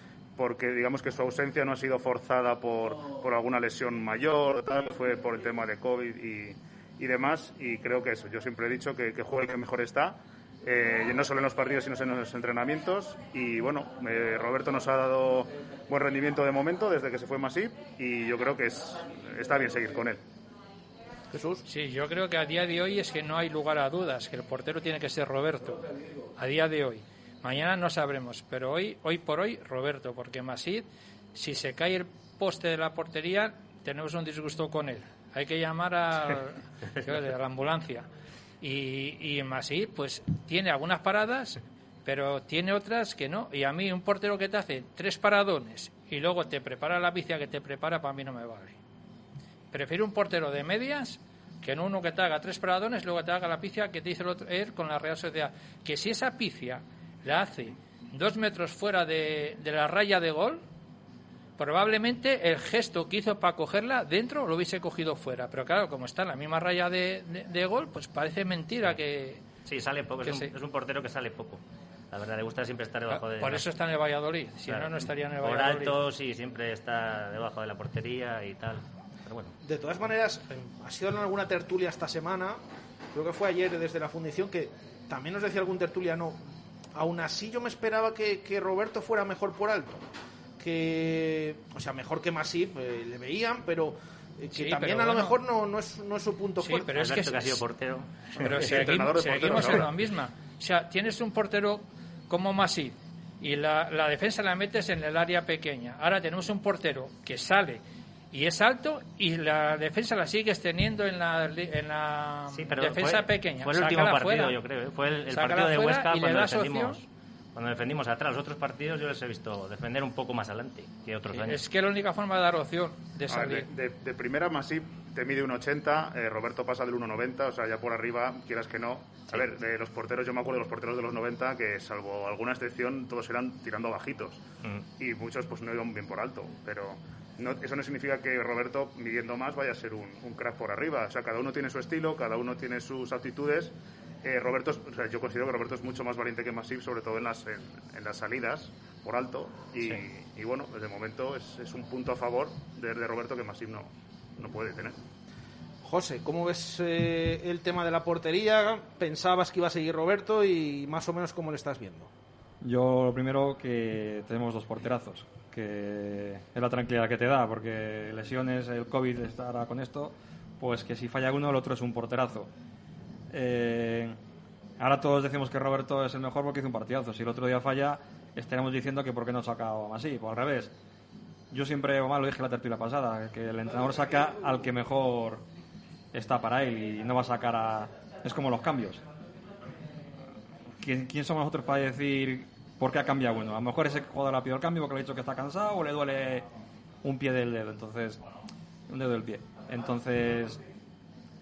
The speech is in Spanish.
porque digamos que su ausencia no ha sido forzada por, por alguna lesión mayor, tal, fue por el tema de COVID y, y demás, y creo que eso, yo siempre he dicho que, que juegue el que mejor está, eh, no solo en los partidos, sino en los entrenamientos. Y bueno, eh, Roberto nos ha dado buen rendimiento de momento desde que se fue Masip y yo creo que es, está bien seguir con él. Jesús. Sí, yo creo que a día de hoy es que no hay lugar a dudas, que el portero tiene que ser Roberto. A día de hoy. Mañana no sabremos, pero hoy, hoy por hoy, Roberto, porque Masip, si se cae el poste de la portería, tenemos un disgusto con él. Hay que llamar a, a la ambulancia. Y, y Masí, pues tiene algunas paradas, pero tiene otras que no. Y a mí, un portero que te hace tres paradones y luego te prepara la vicia que te prepara, para mí no me vale. Prefiero un portero de medias que no uno que te haga tres paradones luego te haga la picia que te hizo el otro, él con la Real Sociedad. Que si esa picia la hace dos metros fuera de, de la raya de gol, probablemente el gesto que hizo para cogerla dentro lo hubiese cogido fuera. Pero claro, como está en la misma raya de, de, gol, pues parece mentira que. Sí, sale poco. Es un, portero que sale poco. La verdad, le gusta siempre estar debajo de. Por eso está en el Valladolid. Si no, no estaría en el Valladolid. Por alto, sí, siempre está debajo de la portería y tal. Pero bueno. De todas maneras, eh, ha sido en alguna tertulia esta semana. Creo que fue ayer desde la fundición que también nos decía algún tertuliano. Aún así, yo me esperaba que, que Roberto fuera mejor por alto que, o sea, mejor que Masip eh, le veían, pero eh, que también a lo mejor no, no, es, no es su punto fuerte. pero es que, ha sido portero. Pero seguimos, seguimos en la misma. O sea, tienes un portero como Masip y la, la defensa la metes en el área pequeña. Ahora tenemos un portero que sale y es alto y la defensa la sigues teniendo en la, en la defensa pequeña. Fue el último partido, yo creo. ¿eh? Fue el, partido de Huesca cuando defendimos cuando defendimos atrás los otros partidos yo les he visto defender un poco más adelante que otros años. Es que la única forma de dar opción de salir. de, primera Masip te mide un 80, eh, Roberto pasa del 1,90, o sea, ya por arriba, quieras que no. A ver, de los porteros, yo me acuerdo de los porteros de los 90 que salvo alguna excepción todos eran tirando bajitos mm. y muchos pues no iban bien por alto, pero no, eso no significa que Roberto, midiendo más, vaya a ser un, un, crack por arriba. O sea, cada uno tiene su estilo, cada uno tiene sus actitudes eh, Roberto, yo considero que Roberto es mucho más valiente que Masip, sobre todo en las, en, las salidas por alto. Y, y, bueno, desde el momento es, es, un punto a favor de, Roberto que Masip no, no puede tener. José, ¿cómo ves eh, el tema de la portería? ¿Pensabas que iba a seguir Roberto y más o menos cómo lo estás viendo? Yo lo primero que tenemos dos porterazos, que es la tranquilidad que te da, porque lesiones, el COVID estará con esto, pues que si falla uno el otro es un porterazo. Eh, ahora todos decimos que Roberto es el mejor porque hizo un partidazo. Si el otro día falla, estaremos diciendo que por qué no saca así, pues al revés. Yo siempre, o lo dije la tertulia pasada, que el entrenador saca al que mejor está para él y no va a sacar a... Es como los cambios. ¿Quién, somos nosotros para decir por qué ha cambiado uno? A lo mejor ese jugador ha pedido el cambio porque le ha dicho que está cansado o le duele un pie del dedo, entonces... Un dedo del pie. Entonces,